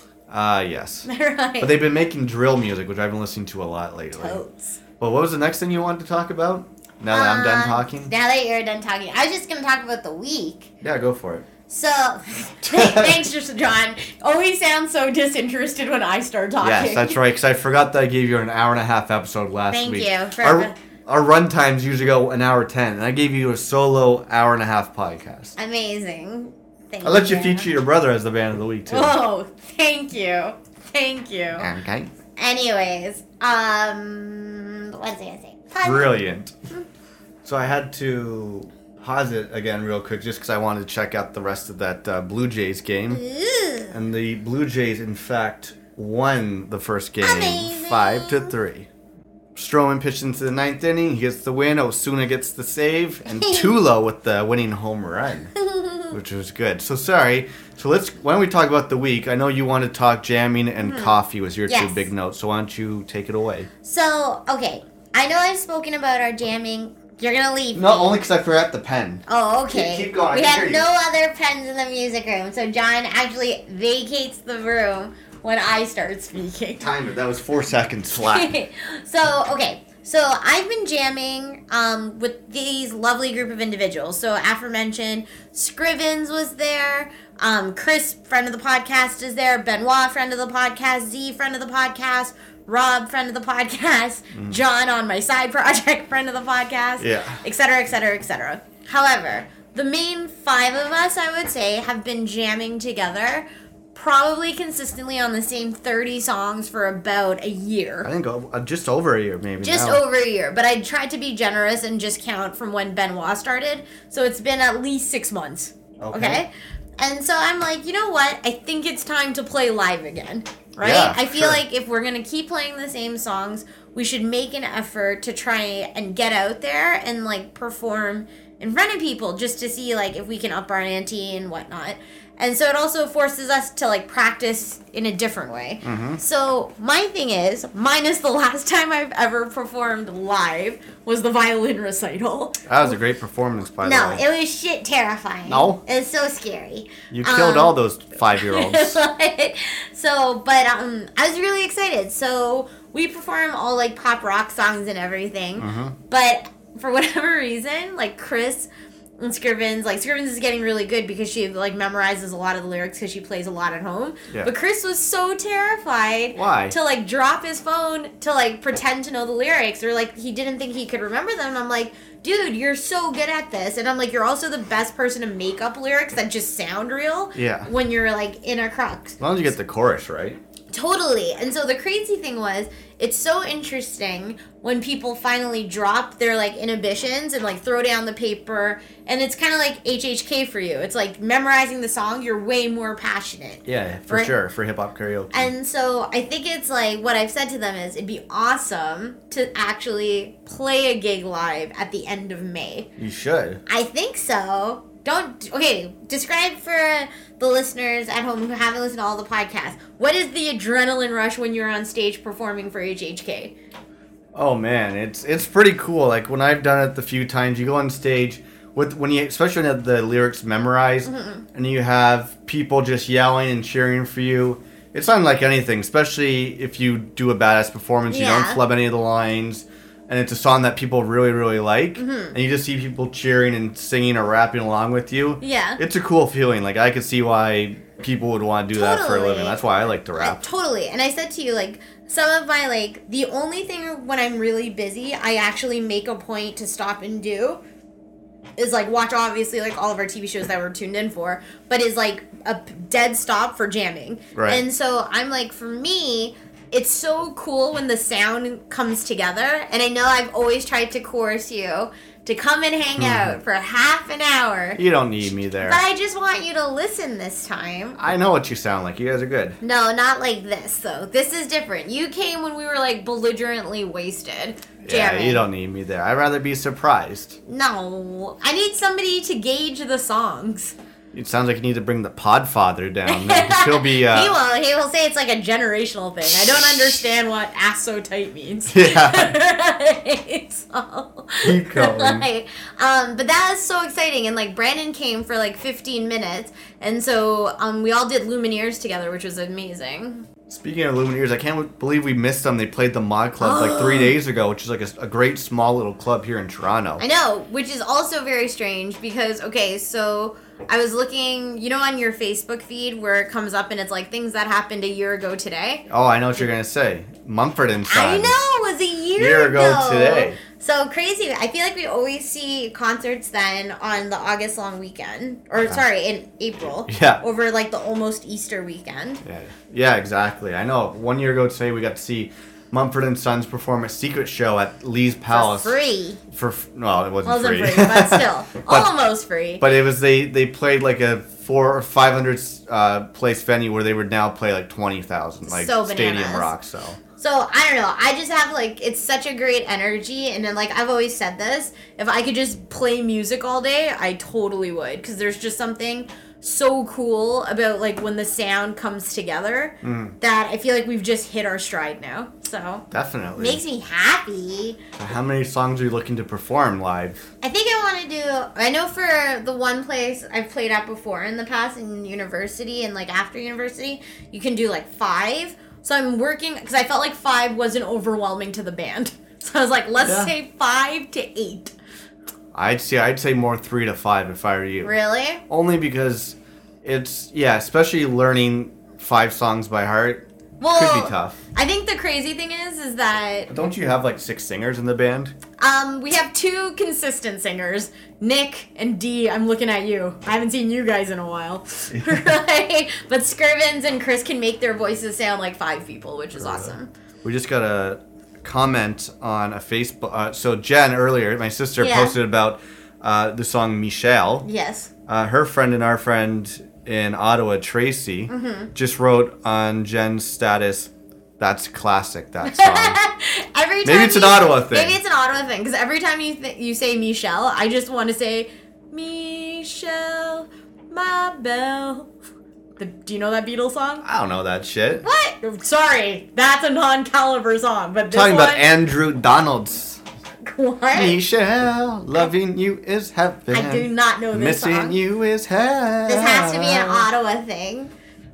Uh, yes. right. But they've been making drill music, which I've been listening to a lot lately. Totes. Well, what was the next thing you wanted to talk about? Now that I'm done Um, talking? Now that you're done talking, I was just gonna talk about the week. Yeah, go for it. So, thanks, just John. Always sounds so disinterested when I start talking. Yes, that's right. Because I forgot that I gave you an hour and a half episode last Thank week. you for- Our, our run times usually go an hour ten, and I gave you a solo hour and a half podcast. Amazing. Thank I let you feature your brother as the band of the week too. Oh, thank you, thank you. Okay. Anyways, um, what's I gonna say? Pause. Brilliant. So I had to pause it again real quick just because I wanted to check out the rest of that uh, Blue Jays game. And the Blue Jays, in fact, won the first game five to three. Stroman pitched into the ninth inning. He gets the win. Osuna gets the save, and Tulo with the winning home run, which was good. So sorry. So let's. Why don't we talk about the week? I know you want to talk jamming and coffee was your Hmm. Yes. two big notes. So why don't you take it away? So, okay, I know I've spoken about our jamming. You're gonna leave. No, me. only because I forgot the pen. Oh, okay. Keep- keep going, I We can have hear you. no other pens in the music room, so John actually vacates the room when I start speaking. Timer. That was four seconds flat. so okay so i've been jamming um, with these lovely group of individuals so aforementioned scrivens was there um, chris friend of the podcast is there benoit friend of the podcast z friend of the podcast rob friend of the podcast john on my side project friend of the podcast Mm-hmm. Yeah. etc etc etc however the main five of us i would say have been jamming together probably consistently on the same 30 songs for about a year I think uh, just over a year, maybe. just now. over a year, but I tried to be generous and just count from when Benoit started. So it's been at least six months. Okay. Okay. And so I'm like, you know what? I think it's time to play live again. Right? Yeah, I feel sure. like if we're going to keep playing the same songs, we should make an effort to try and get out there and like perform in front of people just to see like if we can up our ante and whatnot. And so it also forces us to like practice in a different way. Mm-hmm. So my thing is, minus the last time I've ever performed live was the violin recital. That was a great performance, by No, the way. it was shit terrifying. No? It was so scary. Um, you killed all those five-year-olds. so, but um, I was really excited. So we perform all like pop rock songs and everything. Mm-hmm. But for whatever reason, like Chris and Scrivens, like Scrivens is getting really good because she like memorizes a lot of the lyrics because she plays a lot at home. Yeah. But Chris was so terrified Why? to like drop his phone to like pretend to know the lyrics or like he didn't think he could remember them. I'm like, dude, you're so good at this, and I'm like, you're also the best person to make up lyrics that just sound real. Yeah. When you're like in a crux. As long as you get the chorus right. Totally. And so the crazy thing was, it's so interesting when people finally drop their like inhibitions and like throw down the paper. And it's kind of like HHK for you. It's like memorizing the song, you're way more passionate. Yeah, for Right. sure. For hip hop karaoke. And so I think it's like what I've said to them is it'd be awesome to actually play a gig live at the end of May. you should. I think so. Don't okay. Describe for the listeners at home who haven't listened to all the podcasts. What is the adrenaline rush when you're on stage performing for HHK? Oh man, it's it's pretty cool. Like when I've done it the few times, you go on stage with when you especially when you have the lyrics memorized, Mm-hmm, and you have people just yelling and cheering for you. It's unlike anything, especially if you do a badass performance. You don't Yeah. flub any of the lines, and it's a song that people really really like, Mm-hmm. and you just see people cheering and singing or rapping along with you. Yeah. it's a cool feeling. Like I could see why people would want to do that for a living. Totally. That's why I like to Uh, rap. totally. And I said to you, like, some of my, like, the only thing when I'm really busy, I actually make a point to stop and do is, like, watch, obviously, like, all of our TV shows that we're tuned in for, but is, like, a p- dead stop for jamming. Right. And so I'm like, for me, it's so cool when the sound comes together. And I know I've always tried to coerce you to come and hang out for half an hour. You don't need me there. But I just want you to listen this time. I know what you sound like. You guys are good. No, not like this though. This is different. You came when we were like belligerently wasted. Yeah, Jared. you don't need me there. I'd rather be surprised. No. I need somebody to gauge the songs. It sounds like you need to bring the Podfather down. He'll be. Uh, he will he will say it's like a generational thing. I don't understand what ass so tight means. Yeah. Right? So, Keep going. like, um, but that is so exciting. And like Brandon came for like 15 minutes, and so um, we all did Lumineers together, which was amazing. Speaking of Lumineers, I can't believe we missed them. They played the Mod Club like three days ago, which is like a, a great small little club here in Toronto. I know, which is also very strange because okay, so I was looking, you know, on your Facebook feed where it comes up and it's like things that happened a year ago today. Oh, I know what you're gonna say. Mumford and I Sons. know, it was a year, Year ago today. So crazy. I feel like we always see concerts then on the August long weekend, or sorry, in April. Yeah. Over like the almost Easter weekend. Yeah, yeah, exactly. I know. One year ago today, we got to see Mumford and Sons perform a secret show at Lee's For Palace free. for f- well, it wasn't, Wasn't free, free, but still. But- almost free. But it was they they played like a four or five hundred uh, place venue where they would now play like twenty thousand, like So Stadium bananas. Rock. So So I don't know. I just have like it's such a great energy, and then like I've always said this: if I could just play music all day, I totally would, because there's just something so cool about like when the sound comes together that I feel like we've just hit our stride now. So definitely. makes me happy. How many songs are you looking to perform live? I think I want to do. I know for the one place I've played at before in the past in university and like after university, you can do like five. So I'm working because I felt like five wasn't overwhelming to the band. So I was like, let's Yeah. say five to eight. I'd say I'd say more three to five if I were you. Really? Only because it's yeah, especially learning five songs by heart Well, could be tough. I think the crazy thing is, is that Don't you have like six singers in the band? um, we have two consistent singers, Nick and Dee. I'm looking at you. I haven't seen you guys in a while, right? But Scrivens and Chris can make their voices sound like five people, which is awesome. We just got a comment on a Facebook. Uh, so Jen earlier, my sister Yeah. posted about uh, the song Michelle. Yes. Uh, her friend and our friend in Ottawa, Tracy, Mm-hmm. just wrote on Jen's status, "That's classic. That song." Every time Maybe it's an you- Ottawa thing. Maybe it's an Ottawa thing because every time you th- you say Michelle, I just want to say Michelle, my belle. The, do you know that Beatles song? I don't know that shit. What? Sorry, that's a non-caliber song, but this Talking one, about Andrew Donald's. what? Michelle, loving you is heaven. I do not know this Missing song. you is hell. This has to be an Ottawa thing.